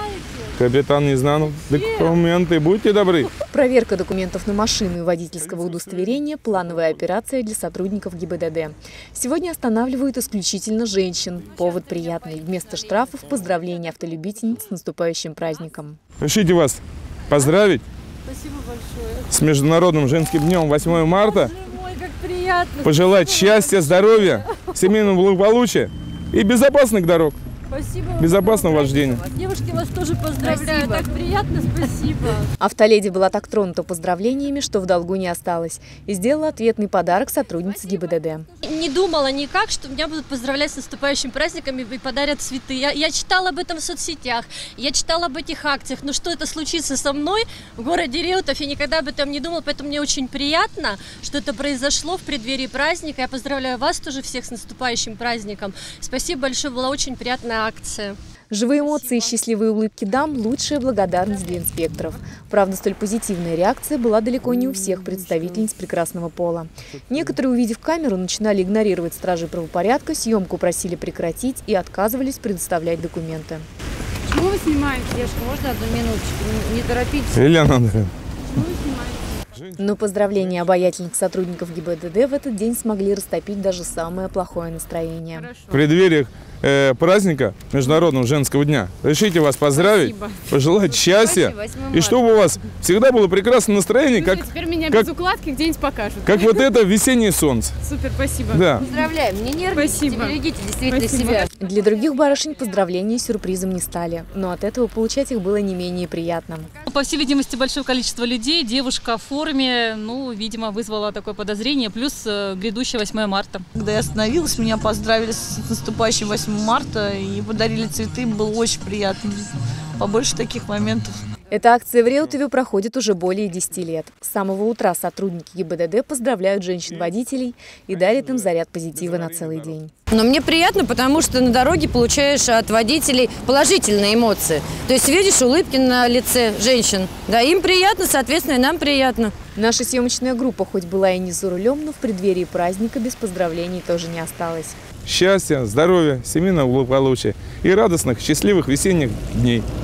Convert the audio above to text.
Капитан Незнанов. Документы, будьте добры. Проверка документов на машину и водительского удостоверения – плановая операция для сотрудников ГИБДД. Сегодня останавливают исключительно женщин. Повод приятный. Вместо штрафов – поздравления автолюбительниц с наступающим праздником. Решите вас поздравить Спасибо большое. с Международным женским днем 8 марта. Мой, как приятно. Пожелать счастья, здоровья, семейного благополучия и безопасных дорог. Спасибо. вам Безопасного вождения. Девушки, вас тоже поздравляю. Так приятно, спасибо. Автоледи была так тронута поздравлениями, что в долгу не осталась. И сделала ответный подарок сотруднице ГИБДД. Не думала никак, что меня будут поздравлять с наступающими праздниками и подарят цветы. Я, я читала об этом в соцсетях, я читала об этих акциях, но что это случится со мной в городе Реутов, я никогда об этом не думала, поэтому мне очень приятно, что это произошло в преддверии праздника. Я поздравляю вас тоже всех с наступающим праздником. Спасибо большое, была очень приятная акция. Живые эмоции и счастливые улыбки дам – лучшая благодарность для инспекторов. Правда, столь позитивная реакция была далеко не у всех представительниц прекрасного пола. Некоторые, увидев камеру, начинали игнорировать стражей правопорядка, съемку просили прекратить и отказывались предоставлять документы. Почему вы снимаете? Девушка, можно одну минуточку? Не- торопитесь. Елена Андреевна. Почему вы снимаете? Но поздравления обаятельных сотрудников ГИБДД в этот день смогли растопить даже самое плохое настроение. Хорошо. В преддверии э, праздника Международного женского дня решите вас поздравить, Спасибо. пожелать счастья Спасибо, 8 и чтобы у вас всегда было прекрасное настроение, как, Слушай, теперь меня как- без укладки где-нибудь покажут. как вот это весеннее солнце. Супер, спасибо. Да. Поздравляем, не нервничайте, Спасибо. берегите действительно Спасибо. себя. Для других барышень поздравления сюрпризом не стали, но от этого получать их было не менее приятным. По всей видимости, большое количество людей. Девушка в форме, ну, видимо, вызвала такое подозрение. Плюс э, грядущее 8 марта. Когда я остановилась, меня поздравили с наступающим 8 марта и подарили цветы. Было очень приятно. Побольше таких моментов. Эта акция в Реутове проходит уже более 10 лет. С самого утра сотрудники ГИБДД поздравляют женщин-водителей и дарят им заряд позитива на целый день. Но мне приятно, потому что на дороге получаешь от водителей положительные эмоции. То есть видишь улыбки на лице женщин. Да, им приятно, соответственно, и нам приятно. Наша съемочная группа хоть была и не за рулем, но в преддверии праздника без поздравлений тоже не осталось. Счастья, здоровья, семейного благополучия и радостных, счастливых весенних дней.